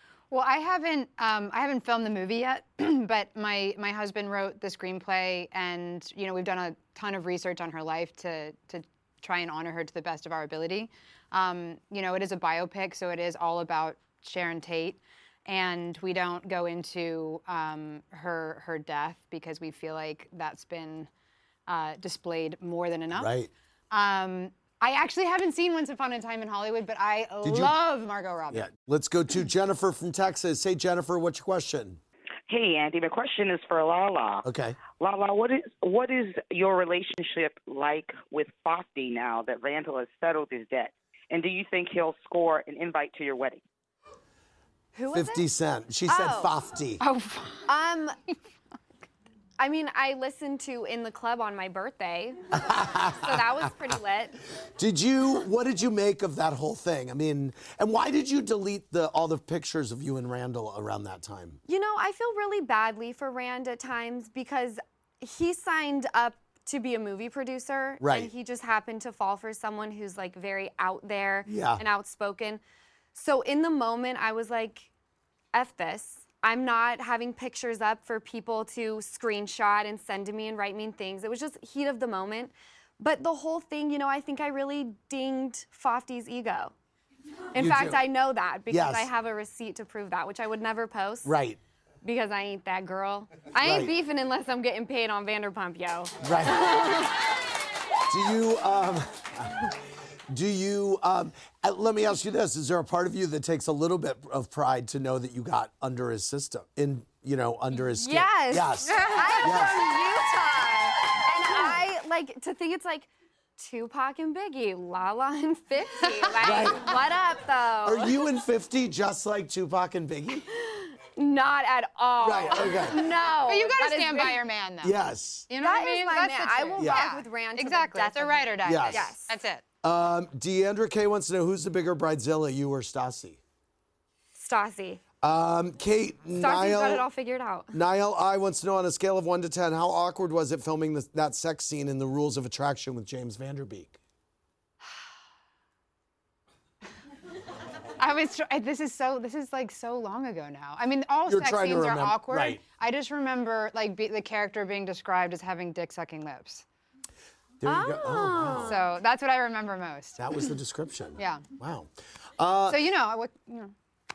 Well, I haven't um, I haven't filmed the movie yet, but my my husband wrote the screenplay, and you know we've done a ton of research on her life to to try and honor her to the best of our ability. Um, you know, it is a biopic, so it is all about Sharon Tate, and we don't go into um, her her death because we feel like that's been uh, displayed more than enough. Right. Um, I actually haven't seen Once Upon a Time in Hollywood, but I Did you- love Margot Robbie. Yeah. Let's go to Jennifer from Texas. Hey, Jennifer, what's your question? Hey, Andy, my question is for Lala. Okay. Lala, what is what is your relationship like with Fosty now that Randall has settled his debt? And do you think he'll score an invite to your wedding? Who was 50 it? Cent. She said Oh. 50. Oh, Um, I mean, I listened to In the Club on my birthday, so that was pretty lit. Did you, what did you make of that whole thing? I mean, and why did you delete the all the pictures of you and Randall around that time? You know, I feel really badly for Rand at times because he signed up to be a movie producer. Right. And he just happened to fall for someone who's like very out there Yeah. and outspoken. So in the moment, I was like, F this. I'm not having pictures up for people to screenshot and send to me and write mean things. It was just heat of the moment. But the whole thing, you know, I think I really dinged Fofty's ego. In You fact, do. I know that because Yes. I have a receipt to prove that, which I would never post Right. because I ain't that girl. I ain't Right. beefing unless I'm getting paid on Vanderpump, yo. Right. do you, um, do you, um, uh, let me ask you this. Is there a part of you that takes a little bit of pride to know that you got under his system, in, you know, under his skin? Yes. Yes. I'm Yes. from Utah. And I like to think it's like Tupac and Biggie, Lala and 50. Like, Right. what up though? Are you and 50 just like Tupac and Biggie? Not at all. Right, okay. No. But you that gotta is stand very- by your man, though. Yes. You know That what I is mean? my That's man. the I truth. will rock with Rand to the Exactly. death It's a of ride or die. Yes. Yes. That's it. Um, Deandra K wants to know who's the bigger bridezilla, you or Stassi? Stassi. Um, Kate, Stassi's got it all Niall, figured out. Niall I wants to know on a scale of one to ten, how awkward was it filming this, that sex scene in The Rules of Attraction with James Vanderbeek? I was. tr- I- This is so. This is like so long ago now. I mean, all You're sex trying to scenes remember- are awkward. right. I just remember like be, the character being described as having dick sucking lips. There you go. Oh, wow. So that's what I remember most. That was the description. Yeah. Wow. so you know, I would, you know.